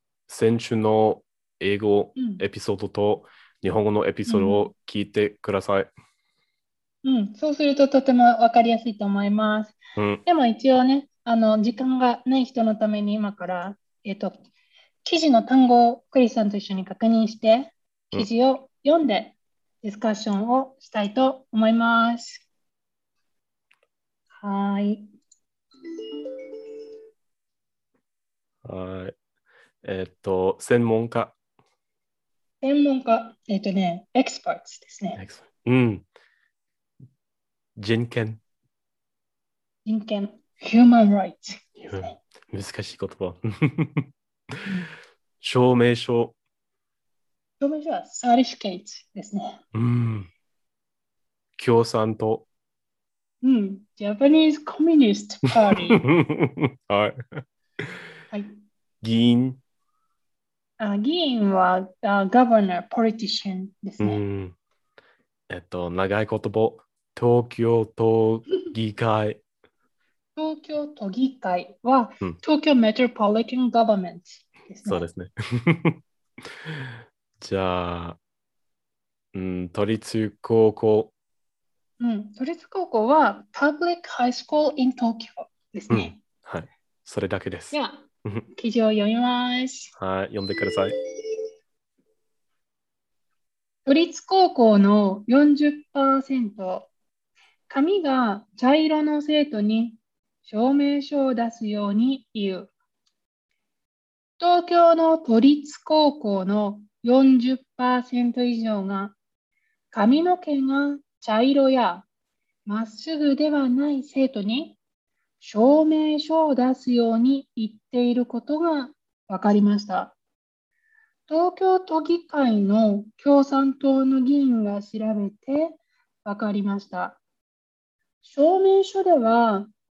先週の英語うん。エピソードと日本語のエピソードを聞いてください。うん、そうするととてもわかりやすいと思います。うん、でも一応ね、あの時間がない人のために今から、えっと、記事の単語をクリスさんと一緒に確認して、うん記事を読んでディスカッションをしたいと思います。はーい。はい。えーっと、専門家。専門家、えっとね、エクスパーツですね。うん。人権。人権、human rights。難しい言葉。証明書。証明書はサーリフィケイトですね。うん。共産党。うん。Japanese Communist Party。はい。はい。議員。あ議員はあ Governor、Politician ですうね。ん。えっと、長い言葉。東京都議会。東京都議会は、うん東京 Metropolitan Government ですね。そうですね。じゃあ、うん、都立高校。うん。都立高校は Public High School in Tokyo ですね。はい。それだけですで。はうん、記事を読みます。はい。読んでください。都立高校の40%、髪が茶色の生徒に証明書を出すように言う。東京の都立高校の40%以上が髪の毛が茶色やまっすぐではない生徒に証明書を出すように言っていることが分かりました。東京都議会の共産党の議員が調べて分かりました。証明書では